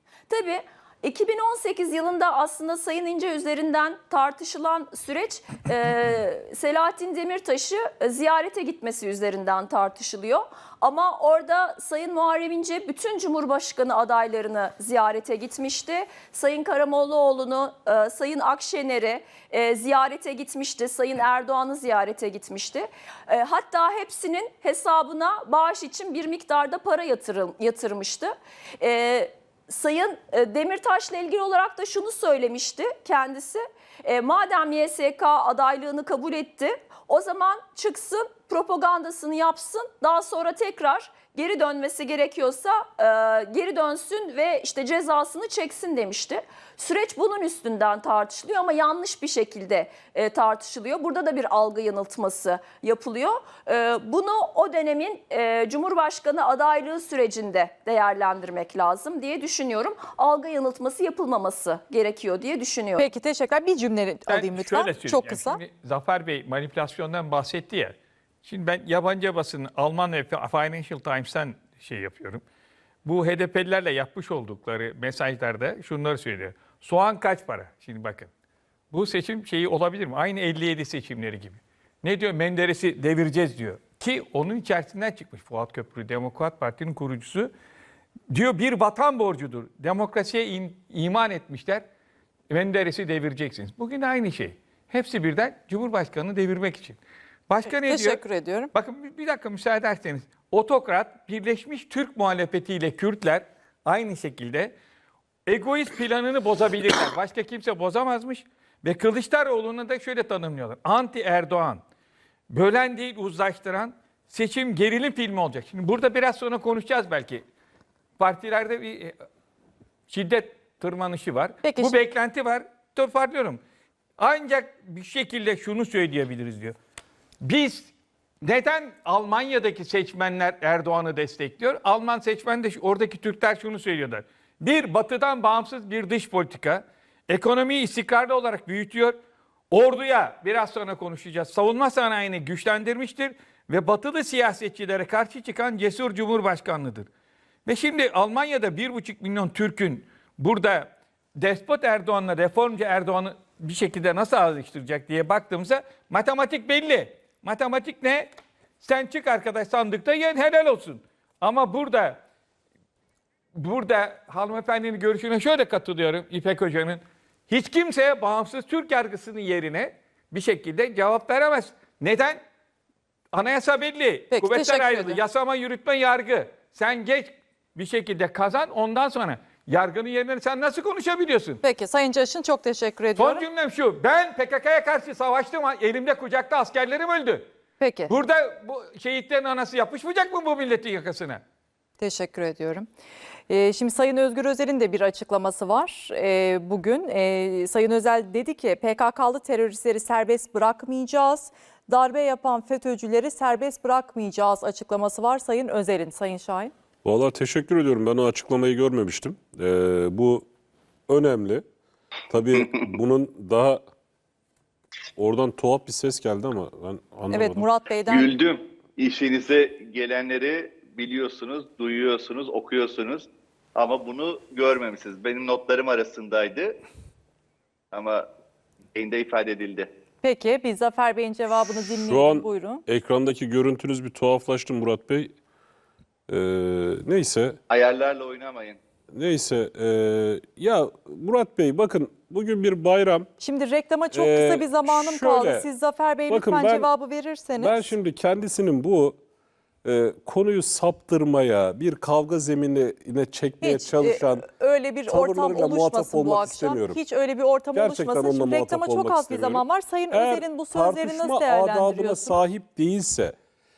Tabii 2018 yılında aslında Sayın İnce üzerinden tartışılan süreç e, Selahattin Demirtaş'ı e, ziyarete gitmesi üzerinden tartışılıyor. Ama orada Sayın Muharrem İnce bütün Cumhurbaşkanı adaylarını ziyarete gitmişti. Sayın Karamollaoğlu'nu, e, Sayın Akşener'i e, ziyarete gitmişti. Sayın Erdoğan'ı ziyarete gitmişti. E, hatta hepsinin hesabına bağış için bir miktarda para yatırıl, yatırmıştı. E, Sayın e, Demirtaş'la ilgili olarak da şunu söylemişti kendisi. E, madem YSK adaylığını kabul etti o zaman çıksın propagandasını yapsın daha sonra tekrar geri dönmesi gerekiyorsa e, geri dönsün ve işte cezasını çeksin demişti. Süreç bunun üstünden tartışılıyor ama yanlış bir şekilde e, tartışılıyor. Burada da bir algı yanıltması yapılıyor. E, bunu o dönemin e, Cumhurbaşkanı adaylığı sürecinde değerlendirmek lazım diye düşünüyorum. Algı yanıltması yapılmaması gerekiyor diye düşünüyorum. Peki teşekkürler. Bir cümle Ben alayım lütfen. Çok yani kısa. Zafer Bey manipülasyondan bahsetti ya. Şimdi ben yabancı basın Alman ve Financial Times'ten şey yapıyorum. Bu HDP'lilerle yapmış oldukları mesajlarda şunları söylüyor. Soğan kaç para? Şimdi bakın. Bu seçim şeyi olabilir mi? Aynı 57 seçimleri gibi. Ne diyor? Menderes'i devireceğiz diyor. Ki onun içerisinden çıkmış Fuat Köprü, Demokrat Parti'nin kurucusu. Diyor bir vatan borcudur. Demokrasiye in- iman etmişler. Menderes'i devireceksiniz. Bugün aynı şey. Hepsi birden Cumhurbaşkanı'nı devirmek için. Başka ne diyor? Teşekkür ediyorum. Bakın bir, bir dakika müsaade ederseniz. Otokrat, Birleşmiş Türk muhalefetiyle Kürtler aynı şekilde egoist planını bozabilirler. Başka kimse bozamazmış. Ve Kılıçdaroğlu'nu da şöyle tanımlıyorlar. Anti Erdoğan. Bölen değil uzlaştıran seçim gerilim filmi olacak. Şimdi burada biraz sonra konuşacağız belki. Partilerde bir e, şiddet tırmanışı var. Peki Bu şimdi- beklenti var. Toparlıyorum. Ancak bir şekilde şunu söyleyebiliriz diyor. Biz neden Almanya'daki seçmenler Erdoğan'ı destekliyor? Alman seçmen de oradaki Türkler şunu söylüyorlar. Bir batıdan bağımsız bir dış politika, ekonomiyi istikrarlı olarak büyütüyor. Orduya biraz sonra konuşacağız. Savunma sanayini güçlendirmiştir ve batılı siyasetçilere karşı çıkan cesur cumhurbaşkanlıdır. Ve şimdi Almanya'da bir buçuk milyon Türk'ün burada despot Erdoğan'la reformcu Erdoğan'ı bir şekilde nasıl ayrıştıracak diye baktığımızda matematik belli. Matematik ne? Sen çık arkadaş sandıkta yen helal olsun. Ama burada burada hanımefendinin görüşüne şöyle katılıyorum İpek Hoca'nın. Hiç kimse bağımsız Türk yargısının yerine bir şekilde cevap veremez. Neden? Anayasa belli. Peki, Kuvvetler ayrıldı. Yasama, yürütme, yargı. Sen geç bir şekilde kazan ondan sonra yargının yerine sen nasıl konuşabiliyorsun? Peki Sayın Caşın çok teşekkür Son ediyorum. cümlem şu. Ben PKK'ya karşı savaştım. Elimde kucakta askerlerim öldü. Peki. Burada bu şehitlerin anası yapışmayacak mı bu milletin yakasına? Teşekkür ediyorum. Ee, şimdi Sayın Özgür Özel'in de bir açıklaması var ee, bugün. Ee, Sayın Özel dedi ki PKK'lı teröristleri serbest bırakmayacağız. Darbe yapan FETÖ'cüleri serbest bırakmayacağız açıklaması var Sayın Özel'in. Sayın Şahin. Vallahi teşekkür ediyorum. Ben o açıklamayı görmemiştim. Ee, bu önemli. Tabii bunun daha oradan tuhaf bir ses geldi ama ben anlamadım. Evet Murat Bey'den Güldüm. İşinize gelenleri biliyorsunuz, duyuyorsunuz, okuyorsunuz. Ama bunu görmemişsiniz. Benim notlarım arasındaydı. Ama yayında ifade edildi. Peki biz Zafer Bey'in cevabını dinleyelim. Şu an Buyurun. ekrandaki görüntünüz bir tuhaflaştı Murat Bey. Ee, neyse, Ayarlarla oynamayın. neyse. Ee, ya Murat Bey bakın bugün bir bayram. Şimdi reklama çok Ee, kısa bir zamanım şöyle, kaldı. Siz Zafer Bey bakın lütfen ben- cevabı verirseniz. Ben şimdi kendisinin bu e, konuyu saptırmaya, bir kavga zeminine çekmeye Hiç çalışan e, öyle bir ortam tavırlarıyla muhatap oluşmasın bu olmak akşam. istemiyorum. Hiç öyle bir ortam Gerçekten oluşmasın. Şimdi muhatap reklama çok olmak az bir istemiyorum. zaman var. Sayın Eğer Özer'in bu sözlerini nasıl tartışma adabına değerlendiriyorsunuz? sahip değilse